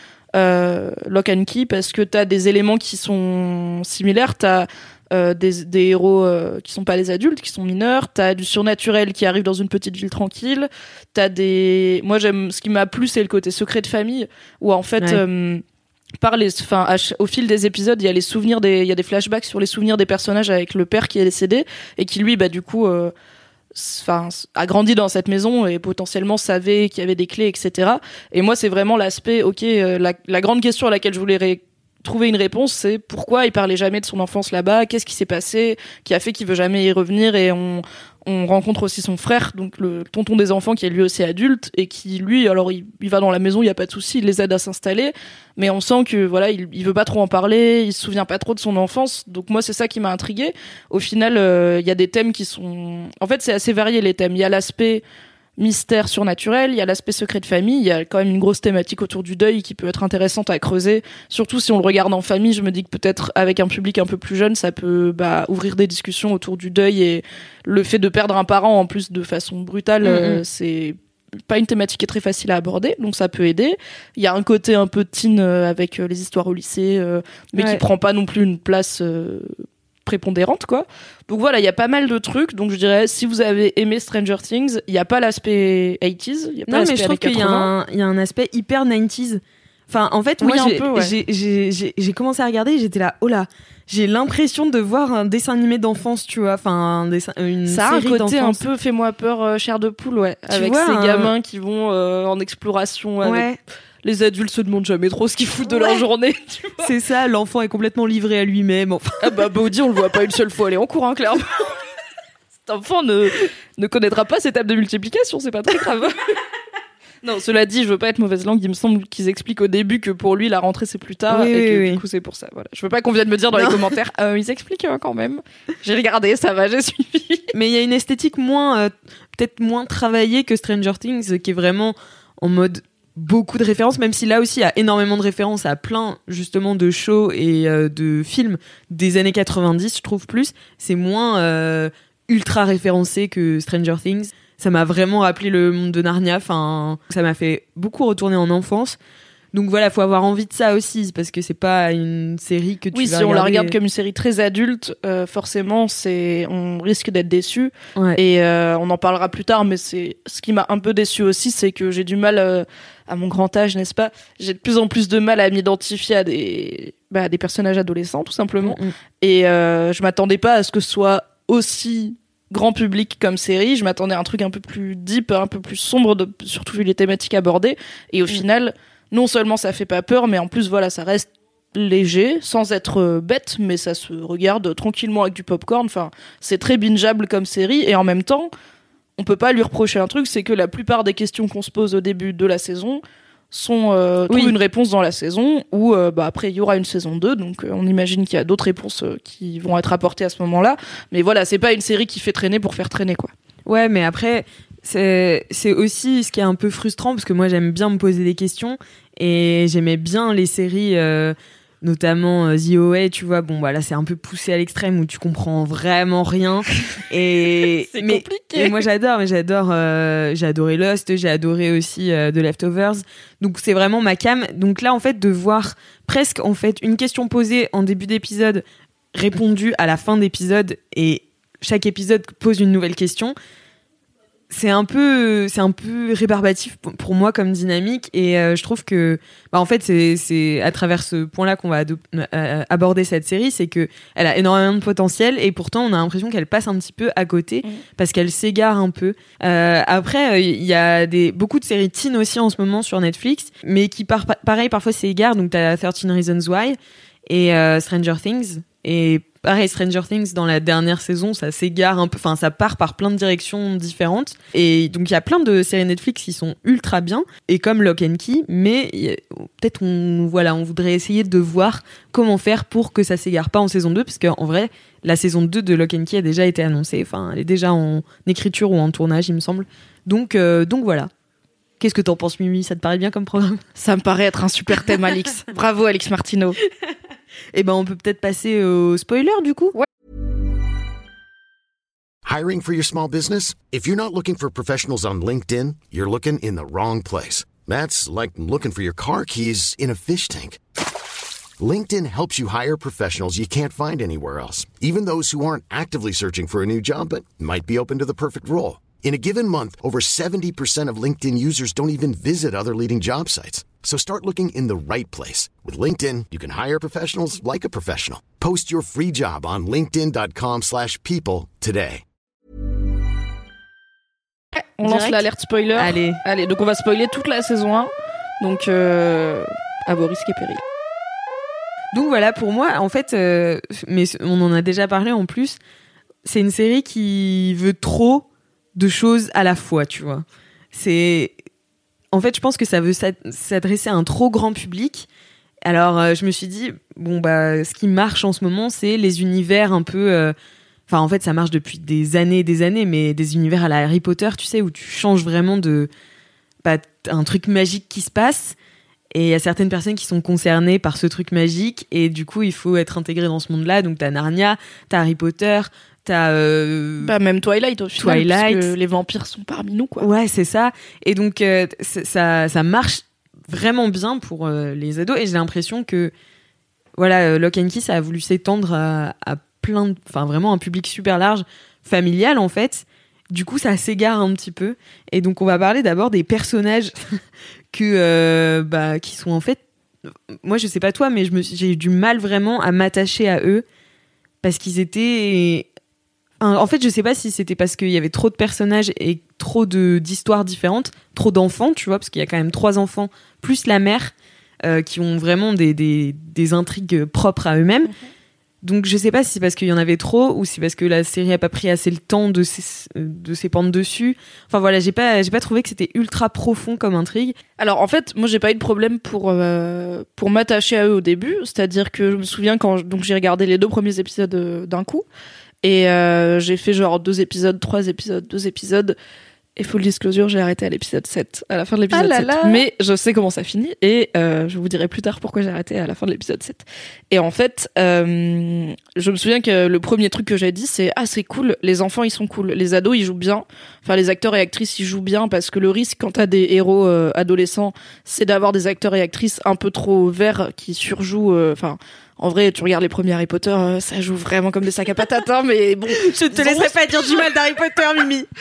euh, Lock and Key parce que t'as des éléments qui sont similaires. T'as euh, des, des héros euh, qui sont pas les adultes, qui sont mineurs. T'as du surnaturel qui arrive dans une petite ville tranquille. T'as des. Moi, j'aime. Ce qui m'a plu, c'est le côté secret de famille, où en fait. Ouais. euh, par les, ch- au fil des épisodes, il y a les souvenirs des, il y a des flashbacks sur les souvenirs des personnages avec le père qui est décédé et qui lui, bah du coup, euh, enfin, a grandi dans cette maison et potentiellement savait qu'il y avait des clés, etc. Et moi, c'est vraiment l'aspect, ok, euh, la, la grande question à laquelle je voulais ré- trouver une réponse, c'est pourquoi il parlait jamais de son enfance là-bas, qu'est-ce qui s'est passé, qui a fait qu'il veut jamais y revenir et on, on rencontre aussi son frère, donc le tonton des enfants qui est lui aussi adulte et qui lui, alors il, il va dans la maison, il y a pas de souci, il les aide à s'installer, mais on sent que voilà, il, il veut pas trop en parler, il se souvient pas trop de son enfance, donc moi c'est ça qui m'a intrigué. Au final, euh, il y a des thèmes qui sont, en fait c'est assez varié les thèmes. Il y a l'aspect mystère surnaturel, il y a l'aspect secret de famille, il y a quand même une grosse thématique autour du deuil qui peut être intéressante à creuser, surtout si on le regarde en famille. Je me dis que peut-être avec un public un peu plus jeune, ça peut bah, ouvrir des discussions autour du deuil et le fait de perdre un parent en plus de façon brutale, Mhm. euh, c'est pas une thématique qui est très facile à aborder, donc ça peut aider. Il y a un côté un peu teen euh, avec euh, les histoires au lycée, euh, mais qui prend pas non plus une place prépondérante, quoi. Donc voilà, il y a pas mal de trucs. Donc je dirais, si vous avez aimé Stranger Things, il y a pas l'aspect 80s, il y a pas Non, mais je trouve qu'il y, a 80. un- il y a un aspect hyper 90s. Enfin, en fait, Oui, moi, un j'ai- peu, ouais. commencé à regarder et j'étais là, oh là, j'ai l'impression de voir un dessin animé d'enfance, tu vois. Enfin, un dessin, une Ça a un série côté un peu fais-moi peur, euh, chair de poule, ouais. Tu avec vois, ces un- gamins qui vont euh, en exploration. avec- Ouais, Les adultes se demandent jamais trop ce qu'ils foutent de leur journée. c'est ça, l'enfant est complètement livré à lui-même. Enfin, Ah bah Bodhi, on le voit pas une seule fois aller en cours, hein, clairement. Cet enfant ne, ne connaîtra pas ces tables de multiplication, c'est pas très grave. Non, cela dit, je veux pas être mauvaise langue. Il me semble qu'ils expliquent au début que pour lui, la rentrée c'est plus tard Oui, et que oui, du oui. coup c'est pour ça. Voilà. Je veux pas qu'on vienne me dire dans les commentaires. Euh, ils expliquent euh, quand même. J'ai regardé, ça va, j'ai suivi. mais il y a une esthétique moins, euh, peut-être moins travaillée que Stranger Things, qui est vraiment en mode beaucoup de références, même si là aussi il y a énormément de références à plein justement de shows et euh, de films des années 90, je trouve plus. C'est moins euh, ultra référencé que Stranger Things. Ça m'a vraiment rappelé le monde de Narnia. Enfin, ça m'a fait beaucoup retourner en enfance. Donc voilà, faut avoir envie de ça aussi, parce que c'est pas une série que tu Oui, vas si on la regarde comme une série très adulte, euh, forcément, c'est on risque d'être déçu. Ouais. Et euh, on en parlera plus tard, mais c'est ce qui m'a un peu déçu aussi, c'est que j'ai du mal euh, à mon grand âge, n'est-ce pas? J'ai de plus en plus de mal à m'identifier à des bah, à des personnages adolescents, tout simplement. Mm, mm. Et je m'attendais pas à ce que ce soit aussi grand public comme série. Je m'attendais à un truc un peu plus deep, un peu plus sombre, de, surtout vu les thématiques abordées. Et au Mm. final, non seulement ça fait pas peur, mais en plus, voilà, ça reste léger, sans être euh, bête, mais ça se regarde tranquillement avec du popcorn. Enfin, c'est très bingeable comme série. Et en même temps, on peut pas lui reprocher un truc, c'est que la plupart des questions qu'on se pose au début de la saison sont euh, Oui. trouvent une réponse dans la saison ou euh, bah après il y aura une saison 2 donc euh, on imagine qu'il y a d'autres réponses qui vont être apportées à ce moment-là mais voilà c'est pas une série qui fait traîner pour faire traîner quoi Ouais, mais après, c'est aussi ce qui est un peu frustrant parce que moi j'aime bien me poser des questions et j'aimais bien les séries, euh, notamment euh, The OA, tu vois. Bon, voilà, c'est un peu poussé à l'extrême où tu comprends vraiment rien. Et c'est mais, compliqué et moi j'adore, mais j'adore, euh, j'ai adoré Lost, j'ai adoré aussi The Leftovers. Donc c'est vraiment ma cam. Donc là en fait de voir presque en fait une question posée en début d'épisode répondue à la fin d'épisode et chaque épisode pose une nouvelle question. C'est un peu, c'est un peu rébarbatif pour- moi comme dynamique et euh, je trouve que, bah en fait c'est, c'est à travers ce point-là qu'on va ado- euh, aborder cette série, c'est que elle a énormément de potentiel et pourtant on a l'impression qu'elle passe un petit peu à côté Mhm. parce qu'elle s'égare un peu. Euh, après euh, il y a des beaucoup de séries teen aussi en ce moment sur Netflix, mais qui par, pareil parfois s'égarent. Donc t'as 13 Reasons Why et euh, Stranger Things et pareil Stranger Things dans la dernière saison ça s'égare un peu enfin ça part par plein de directions différentes. Et donc il y a plein de séries Netflix qui sont ultra bien et comme Lock and Key mais peut-être on voilà on voudrait essayer de voir comment faire pour que ça s'égare pas en saison 2 parce qu'en vrai la saison 2 de Lock and Key a déjà été annoncée enfin elle est déjà en écriture ou en tournage il me semble. Donc euh, donc voilà. Qu'est-ce que t'en penses, Mimi? Ça te paraît bien comme programme? Ça me paraît être un super thème Alix. Bravo Alix Martineau Eh ben, on peut peut-être passer au spoiler du coup. Hiring for your small business? If you're not looking for professionals on LinkedIn, you're looking in the wrong place. That's like looking for your car keys in a fish tank. LinkedIn helps you hire professionals you can't find anywhere else, even those who aren't actively searching for a new job but might be open to the perfect role. In a given month, over 70% of LinkedIn users don't even visit other leading job sites. So start looking in the right place. With LinkedIn, you can hire professionals like a professional. Post your free job on linkedin.com/people slash people today. On lance l'alerte spoiler. Allez. Allez, donc on va spoiler toute la saison 1. Donc, euh, à vos risques et périls. Donc voilà, pour moi, en fait, euh, mais on en a déjà parlé en plus, c'est une série qui veut trop de choses à la fois, tu vois. C'est, en fait, je pense que ça veut s'ad- s'adresser à un trop grand public. Alors, euh, je me suis dit, bon bah, ce qui marche en ce moment, c'est les univers un peu. euh, Enfin, en fait, ça marche depuis des années et des années, mais des univers à la Harry Potter, tu sais, où tu changes vraiment de. Bah, un truc magique qui se passe. Et il y a certaines personnes qui sont concernées par ce truc magique, et du coup, il faut être intégré dans ce monde-là. Donc, t'as Narnia, t'as Harry Potter, t'as. euh, Bah, même Twilight au final. Twilight. Parce que les vampires sont parmi nous, quoi. Ouais, c'est ça. Et donc, euh, ça, ça marche vraiment bien pour euh, les ados. Et j'ai l'impression que, voilà, Lock and Key, ça a voulu s'étendre à, à plein. Enfin, vraiment un public super large, familial, en fait. Du coup, ça s'égare un petit peu. Et donc, on va parler d'abord des personnages que, bah, qui sont en fait. Moi, je sais pas toi, mais je me j'ai eu du mal vraiment à m'attacher à eux parce qu'ils étaient En fait, je sais pas si c'était parce qu'il y avait trop de personnages et trop de d'histoires différentes, trop d'enfants, tu vois, parce qu'il y a quand même trois enfants plus la mère euh, qui ont vraiment des, des, des intrigues propres à eux-mêmes. Donc je sais pas si c'est parce qu'il y en avait trop ou si c'est parce que la série a pas pris assez le temps de s'é- de s'épandre dessus. Enfin voilà, j'ai pas j'ai pas trouvé que c'était ultra profond comme intrigue. Alors en fait, moi j'ai pas eu de problème pour euh, pour m'attacher à eux au début, c'est-à-dire que je me souviens quand donc j'ai regardé les deux premiers épisodes euh, d'un coup et euh, j'ai fait genre deux épisodes, trois épisodes, deux épisodes et full disclosure, j'ai arrêté à l'épisode 7, à la fin de l'épisode Ah là 7. là. Mais je sais comment ça finit et euh, je vous dirai plus tard pourquoi j'ai arrêté à la fin de l'épisode 7. Et en fait, euh, je me souviens que le premier truc que j'ai dit c'est ah c'est cool, les enfants ils sont cool, les ados ils jouent bien, enfin les acteurs et actrices ils jouent bien parce que le risque quand t'as des héros euh, adolescents c'est d'avoir des acteurs et actrices un peu trop verts qui surjouent enfin en vrai tu regardes les premiers Harry Potter euh, ça joue vraiment comme des sacs à patates hein, mais bon Je te laisserai pas dire du mal d'Harry Potter, Mimi.